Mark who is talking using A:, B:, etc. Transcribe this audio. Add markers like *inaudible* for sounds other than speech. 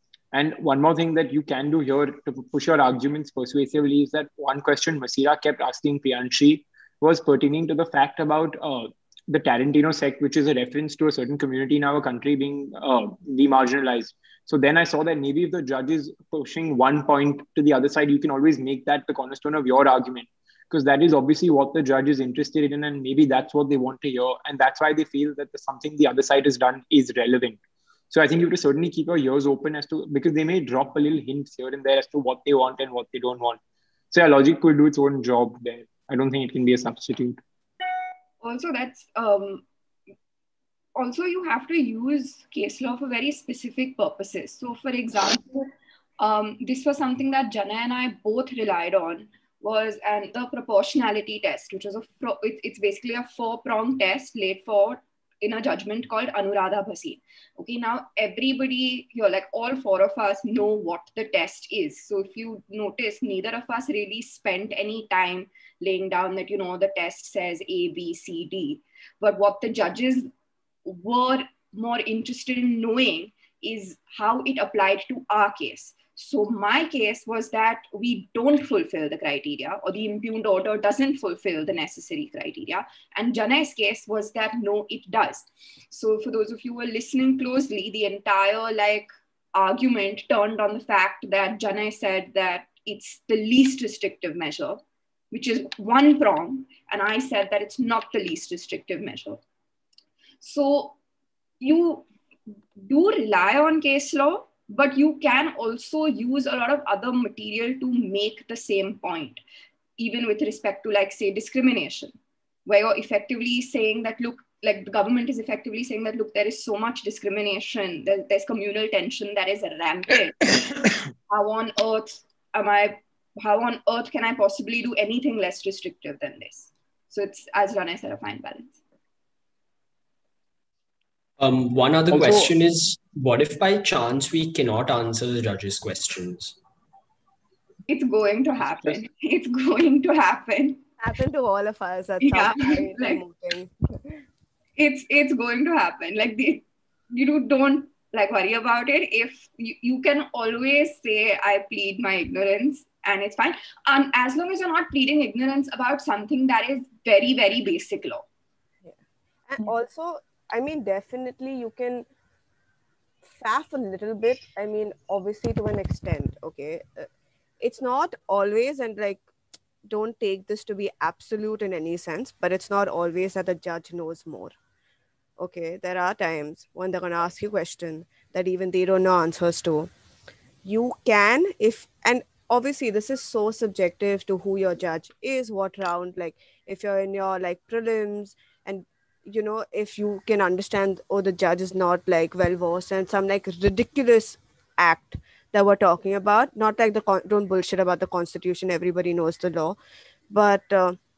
A: And one more thing that you can do here to push your arguments persuasively is that one question Masira kept asking Priyanshi was pertaining to the fact about uh, the Tarantino sect, which is a reference to a certain community in our country being uh, demarginalized. So then I saw that maybe if the judge is pushing one point to the other side, you can always make that the cornerstone of your argument because that is obviously what the judge is interested in, and maybe that's what they want to hear, and that's why they feel that the, something the other side has done is relevant. So I think you have to certainly keep your ears open as to because they may drop a little hints here and there as to what they want and what they don't want. So yeah, logic could do its own job there. I don't think it can be a substitute.
B: also that's um also you have to use case law for very specific purposes so for example um, this was something that jana and i both relied on was and the proportionality test which was a pro, it, it's basically a four prong test laid for in a judgment called anuradha bhasin okay now everybody here like all four of us know what the test is. So if you notice neither of us really spent any time laying down that you know the test says a b c d. But what the judges were more interested in knowing is how it applied to our case so my case was that we don't fulfill the criteria or the impugned order doesn't fulfill the necessary criteria and janai's case was that no it does so for those of you who are listening closely the entire like argument turned on the fact that janai said that it's the least restrictive measure which is one prong, and I said that it's not the least restrictive measure. So you do rely on case law, but you can also use a lot of other material to make the same point, even with respect to, like, say, discrimination, where you're effectively saying that, look, like the government is effectively saying that, look, there is so much discrimination, there, there's communal tension that is rampant. *coughs* How on earth am I how on earth can I possibly do anything less restrictive than this? So it's, as Rana said, a fine balance.
C: Um, one other
A: Also-
C: question is what if by chance we cannot answer the judge's questions?
B: It's going to happen. *laughs* It's going to happen.
D: happen to all of us at
B: Yeah,
D: some point. I'm
B: like- it's it's going to happen like the you know, don't like worry about it if you, you can always say i plead my ignorance and it's fine um, as long as you're not pleading ignorance about something that is very very basic law
D: And also, I mean, definitely you can faff a little bit. I mean, obviously to an extent, okay? Uh, It's not always, and like, don't take this to be absolute in any sense, but it's not always that the judge knows more. Okay, there are times when they're going to ask you a question that even they don't know answers to. You can, if, and obviously this is so subjective to who your judge is, what round, like if you're in your like prelims and you know if you can understand oh the judge is not like well versed and some like ridiculous act that we're talking about. Not like the con- don't bullshit about the constitution everybody knows the law. But uh,